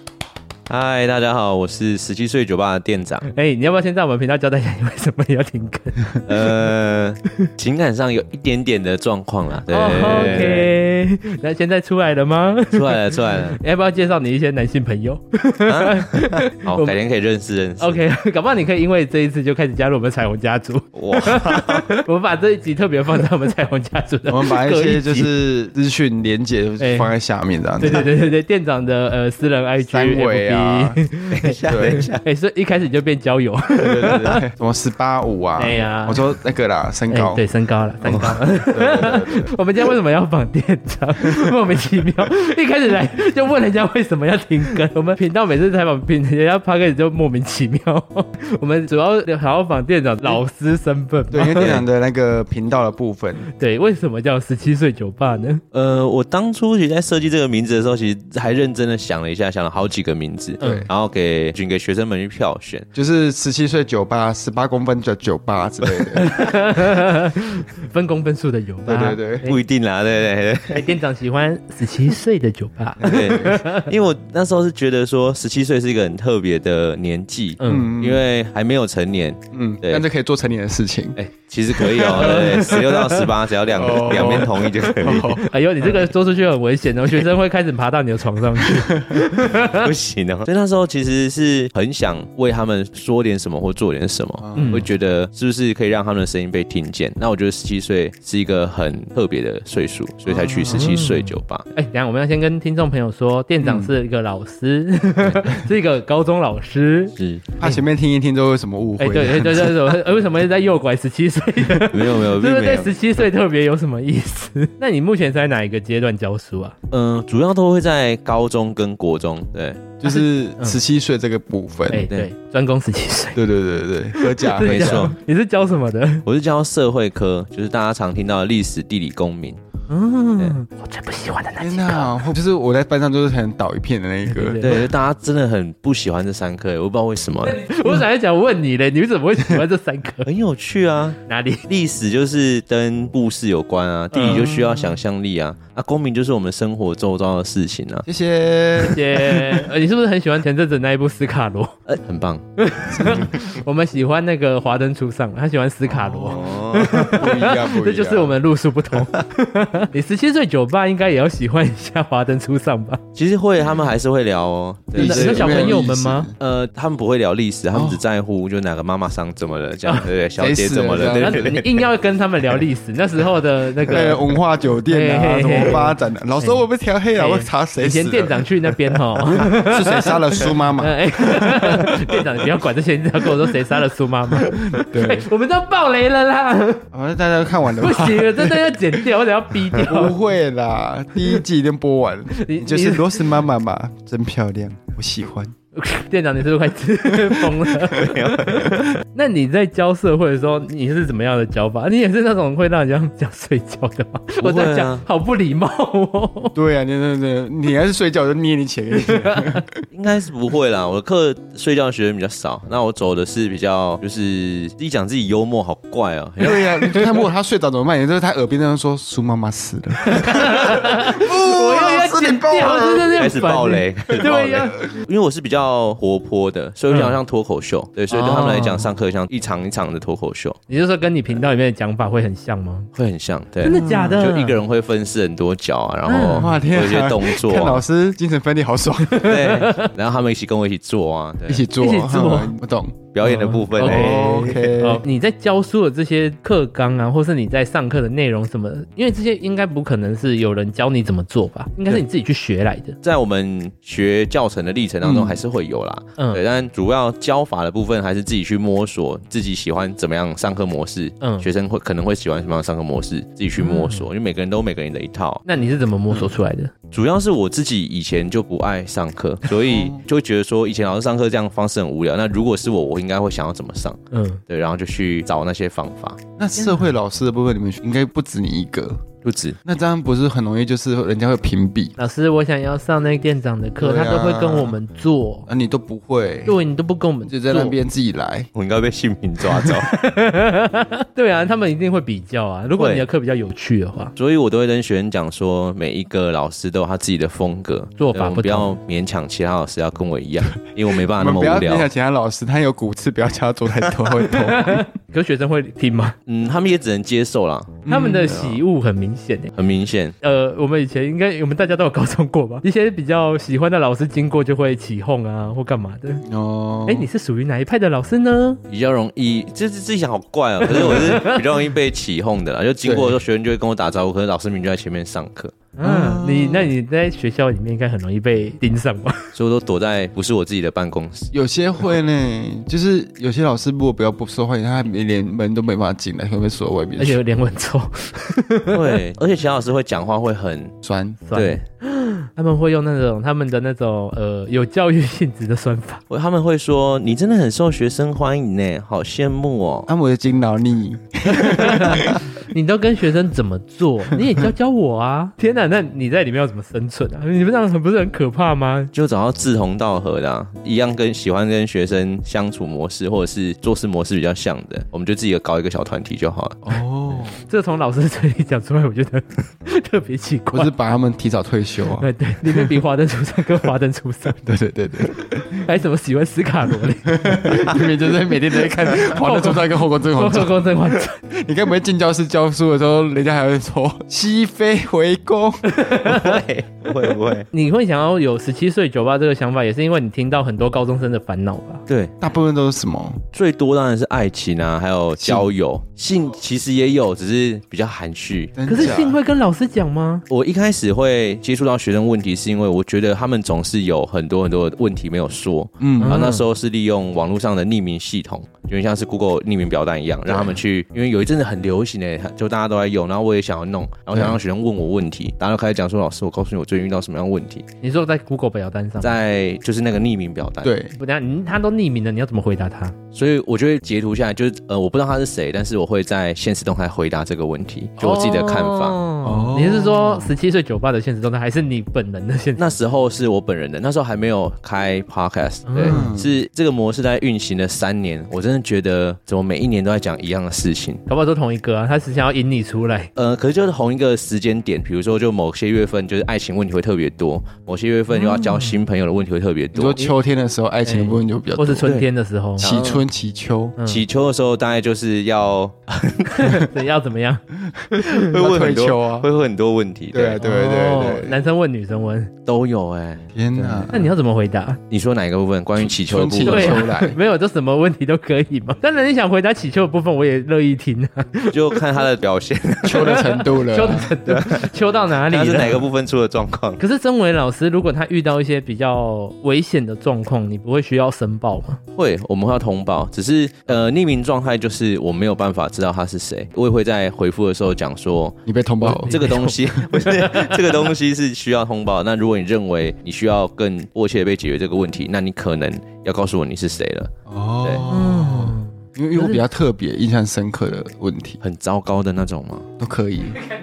嗨，大家好，我是十七岁酒吧的店长。哎、你要不要先在我们频道交代一下你为什么要停更呃，情感上有一点点的状况啦。对 哦？OK，那现在出来了吗？哎出来了，出来了。要不要介绍你一些男性朋友 啊好，改天可以认识认识。 ？OK，搞不好你可以因为这一次就开始加入我们彩虹家 族。哇，我们把这一集特别放在我们彩虹家族的我们把一各集些就是资讯连接放在下面这 样对子。对对对对，店长的呃私人 IG 三维 FB 啊等一下，对等一下。哎、所以一开始就变 交友，对对对对对，什么十八五啊？哎呀我说那个啦，身哎、高。哦对，身高了，身高。对对对对 我们今天为什么要绑店长？ 莫名其妙，一开始来就问人家为什么要停更。我们频道每次采访评人家 p a 就莫名其妙。 我们主要好好绑店长老师身份嘛。对，因为店长的那个频道的部分，对，为什么叫十七岁酒吧呢？ 呃，我当初其实在设计这个名字的时候，其实还认真的想了一下，想了好几个名字，嗯然后给选给学生们去票选。就是十七岁酒吧、十八公分的酒吧之类 的。分工分数的酒吧。对对不一定啦，对对对哎、店长喜欢十七岁的酒吧。对， 因为我那时候是觉得说，十七岁是一个很特别的年纪，嗯，因为还没有成年，嗯，对但这可以做成年的事情。哎、其实可以哦，对对，十六到十八，只要两哦两边同意就可 以，哎呦，你这个嗯说出去很危险哦，学生会开始爬到你的床上去。 不行哦。所以那时候其实是很想为他们说点什么或做点什么，嗯会觉得是不是可以让他们的声音被听见？那我觉得十七岁是一个很特别的岁数，所以才嗯去十七岁酒吧。哎、等一下我们要先跟听众朋友说，店嗯长是一个老师， 是一个高中老师。是他前面听一听都有什么误哎、会？对对对对对，呃为什么在诱拐十七岁？没有没 有这并个没对有，十七岁特别有什么意思？那你目前在哪一个阶段教书啊？嗯、主要都会在高中跟国中，对，就是嗯十七岁这个部分。哎、对对，专攻十七岁。对对对对，对，合家对是没教错，你是教什么的？我是教社会科，就是大家常听到的历史、地理、公民。嗯，我最不喜欢的那天哪，会就是我在班上就是很倒一片的那一对个。对，就大家真的很不喜欢这三科，我不知道为 什么，我本来想问你嘞，你怎么会喜欢这三科？很有趣啊。哪里？历史就是跟故事有关嗯啊，地理就需要想象力啊，那、公民就是我们生活周遭的事情啊，谢谢。姐，呃你是不是很喜欢前阵子那一部《斯卡罗》？呃，很棒我们喜欢那个《华灯初上》，他喜欢斯卡罗。哦。 不一样，不一样。 这就是我们路数不同。你十七岁酒吧应该也要喜欢一下《华灯初上》吧？其实会，他们还是会聊哦。对真历对的嗯史你说小有没有朋友哦们历史吗？呃，他们不会聊历史，他们只在乎就哪个妈妈桑怎么了，这样哦对对？小啊姐怎么了？谁死对了对你对。硬要跟他们聊历 史，那时候的那呃，个文化酒店嘿嘿啊，嘿怎么发展的？老师，我被调黑了，嘿我查谁哎以死前了店长去那边哈， 是谁杀了苏妈妈？呃哎 店长你不要管这些，你只要跟我说谁杀了苏妈妈。哎对，我们都爆雷了 啦，好像大家都看完了不吧？行，啊真的要剪掉，我得要逼不掉。会啦，第一季已经播完了。你你就是罗斯妈妈嘛，真漂亮，我喜欢。你 店长，你是不是快疯了？那你在教社会的时候，你是怎么样的教法？你也是那种会让人家讲睡觉的吗？不会啊我在讲，好不礼貌哦。对啊，你那那，你要是睡觉我就捏你起来。应该是不会啦。我的课睡觉的学生比较少，那我走的是比较就是一讲自己幽默，好怪 哦、很像对呀、你就看如果他睡着怎么办？也就是他耳边这样说：“苏妈妈死了。”我我又要剪掉，真的是开始很烦爆 雷，开始爆对啊雷呀、。因为我是比较活泼的，所以我想像脱口秀，对，所以对他们来哦讲，上课像一场一场的脱口秀，你就说跟你频道里面的讲法会很像吗？会很像，对真。的假的？就一个人会分饰很多角啊，然后嗯哇天啊有一些动作看老啊，师精神分裂好爽，对，然后他们一起跟我一起做啊，对一，起做，一起做嗯我懂。表演的部分哦哎 OK 哦，你在教书的这些课纲啊，或是你在上课的内容什么的，因为这些应该不可能是有人教你怎么做吧？应该是你自己去学来的。在我们学教程的历程当中嗯还是会有啦，嗯对，但主要教法的部分还是自己去摸索，自己喜欢怎么样上课模式，嗯学生会可能会喜欢什么样的上课模式，自己去摸嗯索，因为每个人都有每个人的一套，那你是怎么摸索出来的？主要是我自己以前就不爱上课，所以哦就会觉得说以前老师上课这样方式很无聊。那如果是我，我应该会想要怎么上？嗯，对，然后就去找那些方法。那社会老师的部分，你们应该不止你一个。不止，那这样不是很容易，就是人家会屏蔽老师，我想要上那个店长的课，对啊他都会跟我们做，啊，你都不会，对你都不跟我们做就在那。边自己来。我应该被性平抓走，对啊，他们一定会比较啊。如果会你的课比较有趣的话， 所以我都会跟学生讲说，每一个老师都有他自己的风格做法对我们不不同要勉强其他老师要跟我 一样，因为我没办我啊法那们么不要无聊。影响其他老师，他有骨刺，不要叫他做太多，会 痛。可学生会听吗？嗯，他们也只能接受啦，嗯他们的喜恶很明显诶。很明显。呃，我们以前应该我们大家都有高中过吧？ 一些比较喜欢的老师经过就会起哄啊，或干嘛的。哦哎、你是属于哪一派的老师呢？比较容易，这这自己想好怪哦、可是我是比较容易被起哄的啦，就经过的时候，学生就会跟我打招呼，可是老师明明就在前面上课，啊，你那你在学校里面应该很容易被盯上吧？ 所以我都躲在不是我自己的办 公室。有些会呢，就是有些老师如果不要不受欢迎，他连门都没办法进来，会被锁到外面而且去有脸很臭，对，而且小老师会讲话会很酸。酸对，，他们会用那种他们的那种呃有教育性质的算法，我他们会说你真的很受学生欢迎呢，好羡慕哦。啊，我的金劳力，你都跟学生怎么 做，你也教教我啊！天哪，那你在里面要怎么生存啊？你们这样很不是很可怕吗？就找到志同道合的啊、一样跟喜欢跟学生相处模式或者是做事模式比较像的，我们就自己搞一个小团体就好 了。哦，这从老师嘴里讲出来，我觉得 特别奇不怪哎是。把他们提早退休啊？对对，里面比华灯初上跟华灯初上，对对对对，还什么喜欢斯卡罗嘞，明明就是每天都 在看《华灯初上》跟《后宫甄说嬛后传》，宫甄嬛传你该不会进教室教书的时候，人家还会说 熹妃回宫？会会不会？ 你会想要有十七岁酒吧这个想法，也是因为你听到很多高中生的烦恼吧？ 对，大部分都是什么？最多当然是爱情啊，还有交友，性其实也有，只是比较含蓄。真可是假信会跟老师讲吗？我一开始会接触到学生问题，是因为我觉得他们总是有很多很多的问题没有说，嗯然啊后那时候是利用网络上的匿名系统，有点像是 Google 匿名表单一样，让他们去，因为有一阵子很流行诶，就大家都在用，然后我也想要弄，然后想让学生问我问题，大家都开始讲说，老师，我告诉你我最近遇到什么样的问题，你说在 Google 表单上，在就是那个匿名表单，，对，不然你他都匿名了，你要怎么回答他？所以我就会截图下来，就是呃，我不知道他是谁，但是我会在现实动态回答这个问题，就我自己的看法。哦哦你是说十七岁酒吧的现实动态，还是你本人的现实？那时候是我本人的，那时候还没有开 podcast，对，嗯是这个模式在运行了三年，我真的觉得怎么每一年都在讲一样的事情。搞不好都同一个啊，他只想要引你出来。呃，可是就是同一个时间点，比如说就某些月份就是爱情问题会特别多，某些月份又要交新朋友的问题会特别你说多。秋天的时候，爱情的部分就比较哎或多，是春天的时候，起春起秋，嗯起秋的时候大概就是要 对要怎么 样？会要退休啊，会问很多问题，对啊对对哦对，男生问女生问，都有哎、天哪！那你要怎么回答？你说哪一个部分？关于起球的春部起分，对秋啊来，没有，就什么问题都可以嘛。 当然，你想回答起秋的部分，我也乐意听啊。 就看他的表现， 秋的程度了，秋的程啊度，秋到哪里他是了哪？个部分出了状况。可是曾伟老师，如果他遇到一些比较危险的状况，你不会需要申报吗？会，我们会要通报，只是呃，匿名状态就是我没有办法知道他是谁，我也会在回复的时候讲说。你被通报了，这个东西 不是这个东西是需要通报。那如果你认为你需要更迫切地被解决这个问题，那你可能要告诉我你是谁了。哦，因为因为我比较特别、印象深刻的问题很糟糕的那种吗？都可以，